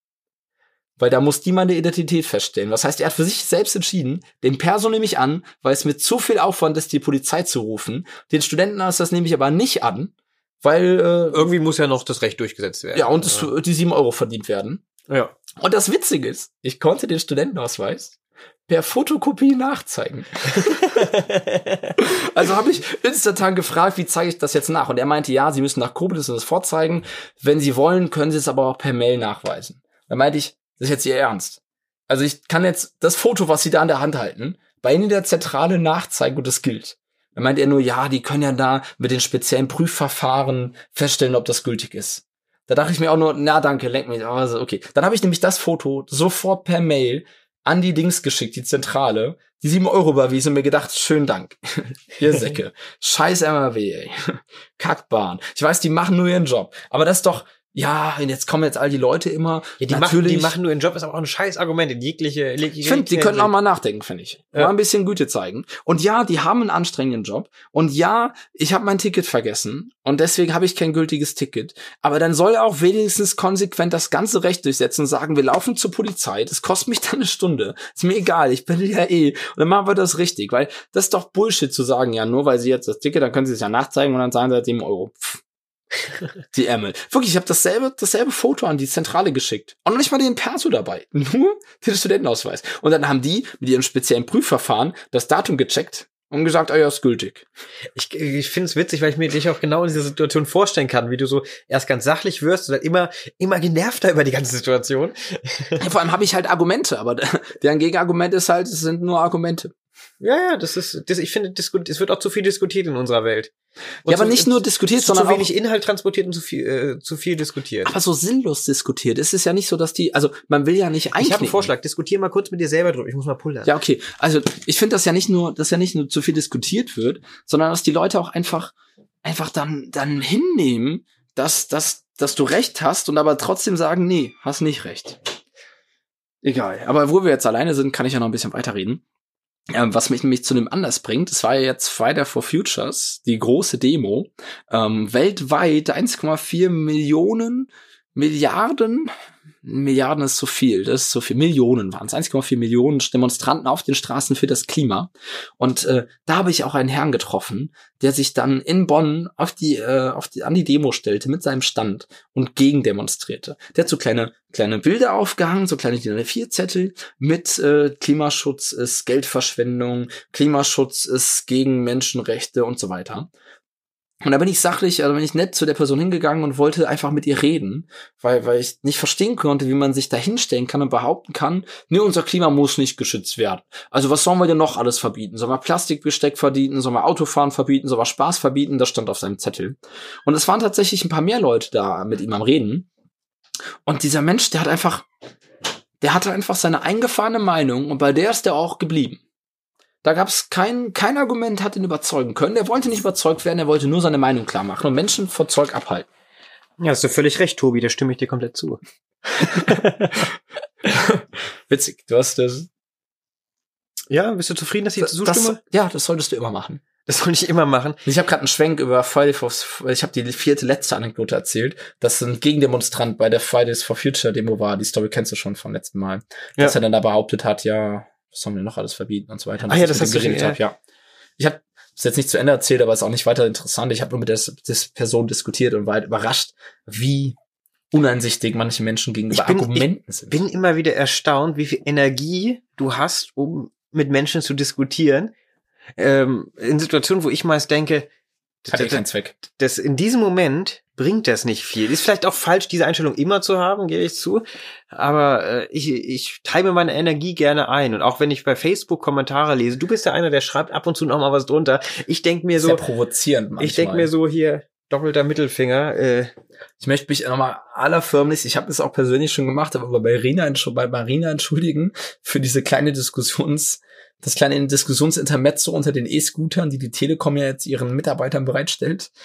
Weil da muss die meine Identität feststellen. Das heißt, er hat für sich selbst entschieden, den Perso nehme ich an, weil es mir zu viel Aufwand ist, die Polizei zu rufen. Den Studentenausweis nehme ich aber nicht an, weil, äh, Irgendwie muss ja noch das Recht durchgesetzt werden. ja, und es, die sieben Euro verdient werden. ja. Und das Witzige ist, ich konnte den Studentenausweis per Fotokopie nachzeigen. also habe ich instantan gefragt, wie zeige ich das jetzt nach? Und er meinte, ja, Sie müssen nach Koblenz und das vorzeigen. Wenn Sie wollen, können Sie es aber auch per Mail nachweisen. Da meinte ich, das ist jetzt Ihr Ernst. Also ich kann jetzt das Foto, was Sie da in der Hand halten, bei Ihnen in der Zentrale nachzeigen und das gilt. Da meinte er nur, ja, die können ja da mit den speziellen Prüfverfahren feststellen, ob das gültig ist. Da dachte ich mir auch nur, na danke, lenk mich. Also, okay. Dann habe ich nämlich das Foto sofort per Mail an die Dings geschickt, die Zentrale, die 7 Euro überwiesen und mir gedacht, schönen Dank. Ihr Säcke. Scheiß MRW, ey. Kackbahn. Ich weiß, die machen nur ihren Job. Aber das ist doch, ja, und jetzt kommen jetzt all die Leute immer. Ja, die, machen, die machen nur ihren Job, ist aber auch ein scheiß Argument in jegliche, jegliche Ich finde, die könnten auch mal nachdenken, finde ich. Ja. Mal ein bisschen Güte zeigen. Und ja, die haben einen anstrengenden Job. Und ja, ich habe mein Ticket vergessen. Und deswegen habe ich kein gültiges Ticket. Aber dann soll er auch wenigstens konsequent das ganze Recht durchsetzen und sagen, wir laufen zur Polizei. Das kostet mich dann eine Stunde. Ist mir egal. Ich bin ja eh. Und dann machen wir das richtig. Weil das ist doch Bullshit zu sagen, ja, nur weil sie jetzt das Ticket, dann können sie es ja nachzeigen und dann sagen sie halt 7 Euro. Pff. Die Ärmel. Wirklich, ich habe dasselbe, dasselbe Foto an die Zentrale geschickt. Und noch nicht mal den Perso dabei. Nur den Studentenausweis. Und dann haben die mit ihrem speziellen Prüfverfahren das Datum gecheckt und gesagt, ah ja, ist gültig. Ich, ich finde es witzig, weil ich mir dich auch genau in dieser Situation vorstellen kann, wie du so erst ganz sachlich wirst und dann immer, immer genervter über die ganze Situation. Ja, Vor allem habe ich halt Argumente, aber deren Gegenargument ist halt, es sind nur Argumente. Ja, ja, das ist, das, ich finde, disku- es wird auch zu viel diskutiert in unserer Welt. Und ja, aber zu- nicht nur diskutiert, zu, sondern zu auch, wenig Inhalt transportiert und zu viel, äh, zu viel diskutiert. aber so sinnlos diskutiert. Es ist ja nicht so, dass die, also man will ja nicht ich habe einen einknicken. Vorschlag, diskutier mal kurz mit dir selber drüber. Ich muss mal pullern. Ja, okay. Also ich finde das ja nicht nur, dass ja nicht nur zu viel diskutiert wird, sondern dass die Leute auch einfach, einfach dann, dann hinnehmen, dass, dass, dass du recht hast und aber trotzdem sagen, nee, hast nicht recht. Egal. Aber wo wir jetzt alleine sind, kann ich ja noch ein bisschen weiterreden. Ähm, was mich nämlich zu dem anders bringt, es war ja jetzt Friday for Futures, die große Demo. Ähm, weltweit 1,4 Millionen Milliarden, Milliarden ist zu viel, das ist zu viel, Millionen waren es, 1,4 Millionen Demonstranten auf den Straßen für das Klima. Und äh, da habe ich auch einen Herrn getroffen, der sich dann in Bonn auf die, äh, auf die, an die Demo stellte mit seinem Stand und gegen demonstrierte. Der hat so kleine, kleine Bilder aufgehangen, so kleine DIN A4-Zettel mit äh, Klimaschutz ist Geldverschwendung, Klimaschutz ist gegen Menschenrechte und so weiter. Und da bin ich sachlich, also bin ich nett zu der Person hingegangen und wollte einfach mit ihr reden, weil, weil ich nicht verstehen konnte, wie man sich da hinstellen kann und behaupten kann, nee, unser Klima muss nicht geschützt werden. Also was sollen wir denn noch alles verbieten? Sollen wir Plastikbesteck verbieten? Sollen wir Autofahren verbieten? Sollen wir Spaß verbieten? Das stand auf seinem Zettel. Und es waren tatsächlich ein paar mehr Leute da mit ihm am Reden. Und dieser Mensch, der hat einfach, der hatte einfach seine eingefahrene Meinung und bei der ist er auch geblieben. Da gab es kein, kein Argument, hat ihn überzeugen können. Er wollte nicht überzeugt werden, er wollte nur seine Meinung klar machen und Menschen vor Zeug abhalten. Ja, hast du völlig recht, Tobi, da stimme ich dir komplett zu. Witzig, du hast äh, das. Ja, bist du zufrieden, dass ich dir das zustimme? ja, das solltest du immer machen. Das soll ich immer machen. Ich habe gerade einen Schwenk über Friday for ich habe die vierte letzte Anekdote erzählt, dass ein Gegendemonstrant bei der Fridays for Future Demo war. Die Story kennst du schon vom letzten Mal, Ja. dass er dann da behauptet hat, ja, was sollen wir noch alles verbieten und so weiter. Und Ah dass ja, ich das mit hast ihm du schon, hab, ja. Ich habe es jetzt nicht zu Ende erzählt, aber ist auch nicht weiter interessant. Ich habe nur mit der, der Person diskutiert und war halt überrascht, wie uneinsichtig manche Menschen gegenüber Ich bin- ich Argumenten sind. Bin immer wieder erstaunt, wie viel Energie du hast, um mit Menschen zu diskutieren. Ähm, in Situationen, wo ich meist denke, Hat ja das- keinen Zweck. das in diesem Moment bringt das nicht viel. Ist vielleicht auch falsch, diese Einstellung immer zu haben, gebe ich zu. Aber äh, ich, ich teile mir meine Energie gerne ein. Und auch wenn ich bei Facebook Kommentare lese, du bist ja einer, der schreibt ab und zu noch mal was drunter. Ich denk mir so, Sehr provozierend manchmal. Also ich denk mir so hier doppelter Mittelfinger. Äh, Ich möchte mich nochmal allerförmlichst, ich habe es auch persönlich schon gemacht, aber bei Marina, entsch- bei Marina entschuldigen für diese kleine Diskussions, das kleine Diskussionsintermezzo unter den E-Scootern, die die Telekom ja jetzt ihren Mitarbeitern bereitstellt.